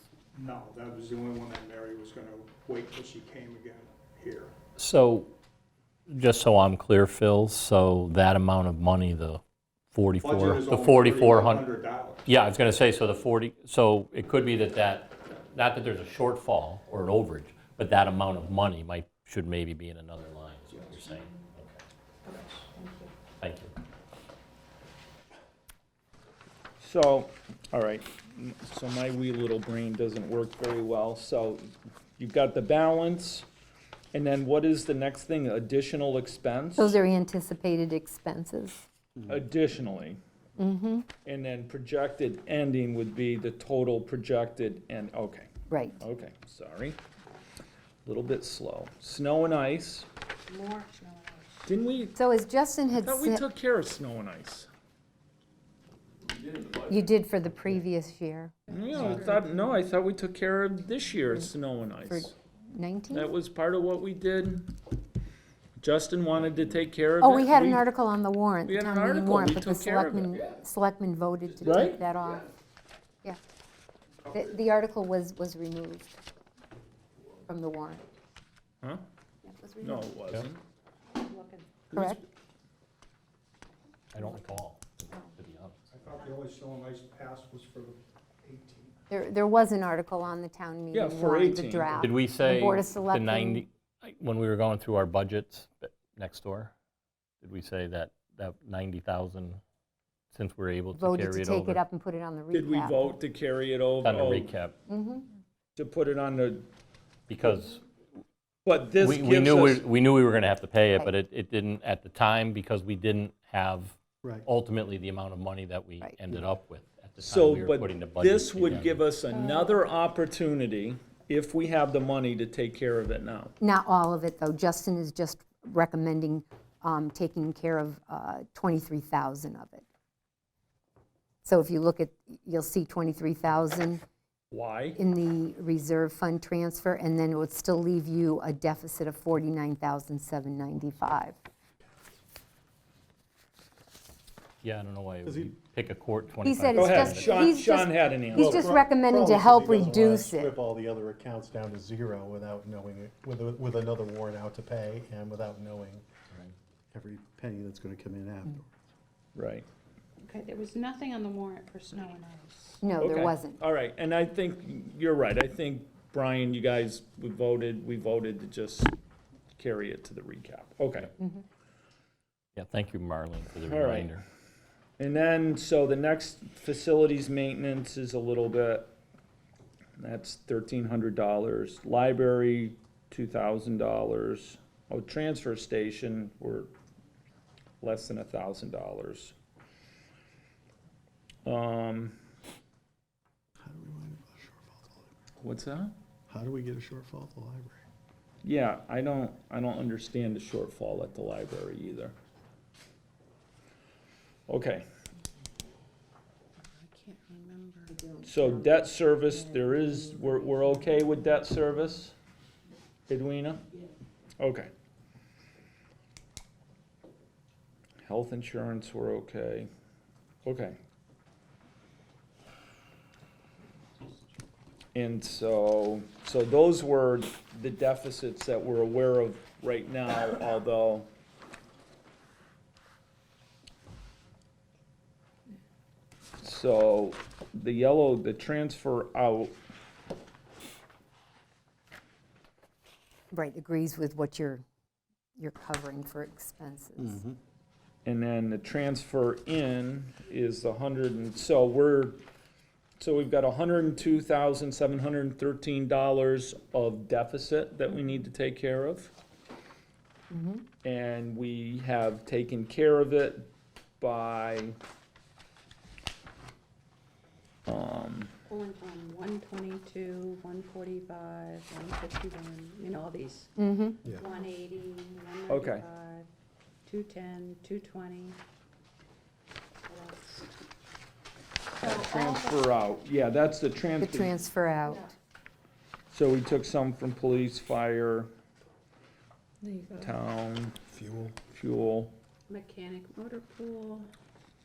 No, that was the only one that Mary was gonna wait till she came again here. So, just so I'm clear, Phil, so that amount of money, the 44, Budget is the only 4,400. $3,100. Yeah, I was going to say, so the 40, so it could be that that, not that there's a shortfall or an overage, but that amount of money might, should maybe be in another line, is what you're saying. Okay. Thank you. So, all right, m- so my wee little brain doesn't work very well, so you've got the balance, and then what is the next thing, additional expense? Those are anticipated expenses. Additionally. Mm-hmm. And then projected ending would be the total projected end, okay, Right. okay, sorry. Little bit slow. Snow and ice, More snow and ice. didn't we, So as Justin had thought we said, took care of snow and ice? you did for the previous year, No, I thought, no, I thought we took care of this year's snow and for ice. 19? That was part of what we did. Justin wanted to take care of it. Oh, we had an article on the warrant, we had an town meeting article. warrant, We but the took care of it. selectmen, selectmen voted to Right? take that off. Yeah. The, the article was, was removed from the warrant. Huh? Yeah, it was No, removed, it wasn't. Looking. Correct? I don't recall, to be honest. I thought the only snow and ice pass was for 18. There, there was an article on the town meeting Yeah, for warrant, the 18. draft. Did we say Board of the Selectmen- 90, like, when we were going through our budgets but next door, did we say that, that 90,000, since we're able to carry it over? Voted to take it up and put it on the recap. Did we vote to carry it over? On the Oh, recap, To put it on the, because but this we we gives knew, we us, we knew we were going to have to pay it, but Right. it it didn't at the time because we didn't have Right. ultimately the amount of money that we Right. ended up with at the time so, we were but putting the budget this would together. give us Oh. another opportunity, if we have the money, to take care of it now. Not all of it, though. Justin is just recommending um, taking care of uh, 23,000 of it. So if you look at, you'll see 23,000 Why? in the reserve fund transfer, and then it would still leave you a deficit of 49,795. Yeah, I don't know why we pick a court He 25. said Go it's ahead, just. Sean, he's Sean just- had an answer. He's just recommending to help reduce it. Strip all the other accounts down to zero without knowing, it, with, a- with another warrant out to pay and without knowing every penny that's gonna come in after. Mm. Right. Okay, there was nothing on the warrant for snow and ice. No, there Okay. wasn't. All right, and I think you're right. I think, Brian, you guys, we voted, we voted to just carry it to the recap. Okay. Yeah, thank you, Marlene, for the All right. reminder. And then, so the next facilities maintenance is a little bit, that's thirteen hundred dollars. Library, two thousand dollars. Oh, transfer station, we're less than a thousand dollars. Um. What's that? How do we get a shortfall at the library? Yeah, I don't, I don't understand the shortfall at the library either. Okay, I can't remember. so debt service, there is, we're, we're okay with debt service? Edwina? Okay. Health insurance, we're okay. Okay. And so, so those were the deficits that we're aware of right now, although So the yellow, the transfer out, Right, agrees with what you're, you're covering for expenses. and then the transfer in is the hundred and, so we're, so we've got hundred and two thousand, seven hundred and thirteen dollars of deficit that we need to take care of. And we have taken care of it by, um, Pulling from one twenty-two, one forty-five, one fifty-one, you know, all these. Mm-hmm. Yeah. One eighty, one Okay. ninety-five, two ten, two twenty. What else? Oh, transfer out, yeah, that's the The transfer. transfer out. So we took some from police, fire, There you go. town, Fuel. fuel. Mechanic motor pool,